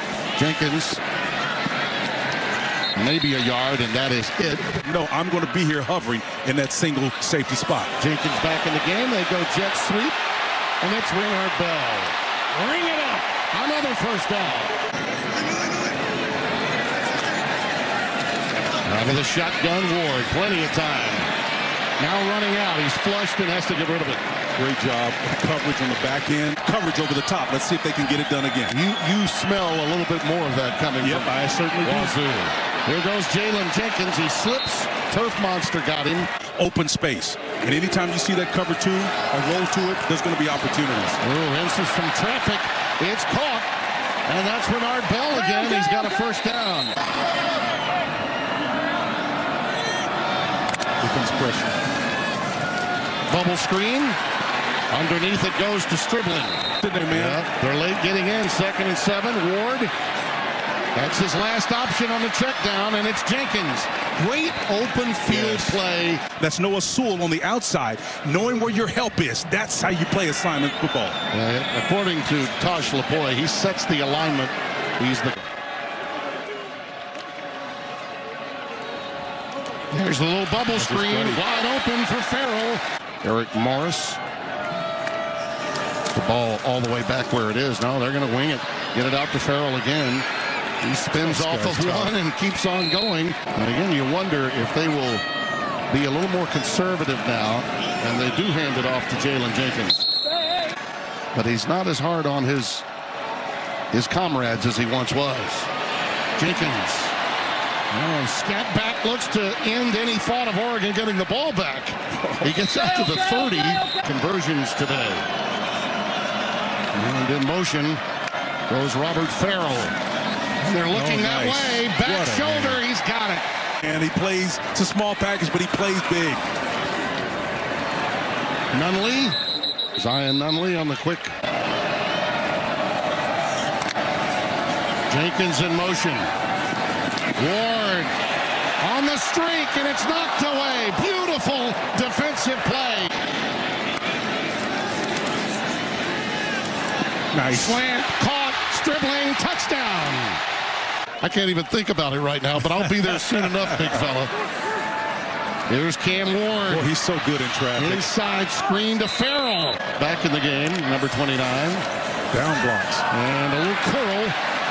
Jenkins, maybe a yard, and that is it. No, I'm going to be here hovering in that single safety spot. Jenkins back in the game. They go jet sweep, and it's Renard Bell. Ring it up. Another first down. Out of the shotgun, Ward. Plenty of time. Now running out. He's flushed and has to get rid of it. Great job of coverage on the back end. Coverage over the top. Let's see if they can get it done again. You you smell a little bit more of that coming Yep, from I certainly do. Wazoo. Here goes Jaylen Jenkins. He slips. Turf Monster got him. Open space. And anytime you see that cover two or roll to it, there's going to be opportunities. Ooh, inches from traffic. It's caught. And that's Renard Bell again. He's got a first down. Defense pressure. Bubble screen. Underneath it goes to Stribling. There, man. Yeah, they're late getting in. Second and seven. Ward. That's his last option on the check down, and it's Jenkins. Great open field Yes. play. That's Noah Sewell on the outside. Knowing where your help is, that's how you play assignment football. Uh, according to Tosh Lapoy, he sets the alignment. He's the. There's the little bubble screen, wide open for Ferrari. Eric Morris. The ball all the way back where it is. No, they're going to wing it. Get it out to Ferrari again. He spins off of tough. one and keeps on going. And again, you wonder if they will be a little more conservative now, and they do hand it off to Jaylen Jenkins but he's not as hard on his his comrades as he once was. Jenkins. Oh, scat back looks to end any thought of Oregon getting the ball back. He gets out to the 30 conversions today. And in motion goes Robert Ferrari. And they're looking Oh, that nice. way. Back shoulder, man. he's got it. And he plays, it's a small package, but he plays big. Nunley. Zion Nunley on the quick. Jenkins in motion. Ward on the streak, and it's knocked away. Beautiful defensive play. Nice. Slant, caught, Stribling, touchdown. I can't even think about it right now, but I'll be there soon enough, big fella. Here's Cam Ward. Boy, he's so good in traffic. Inside screen to Ferrari. Back in the game, number 29. Down blocks. And a little curl.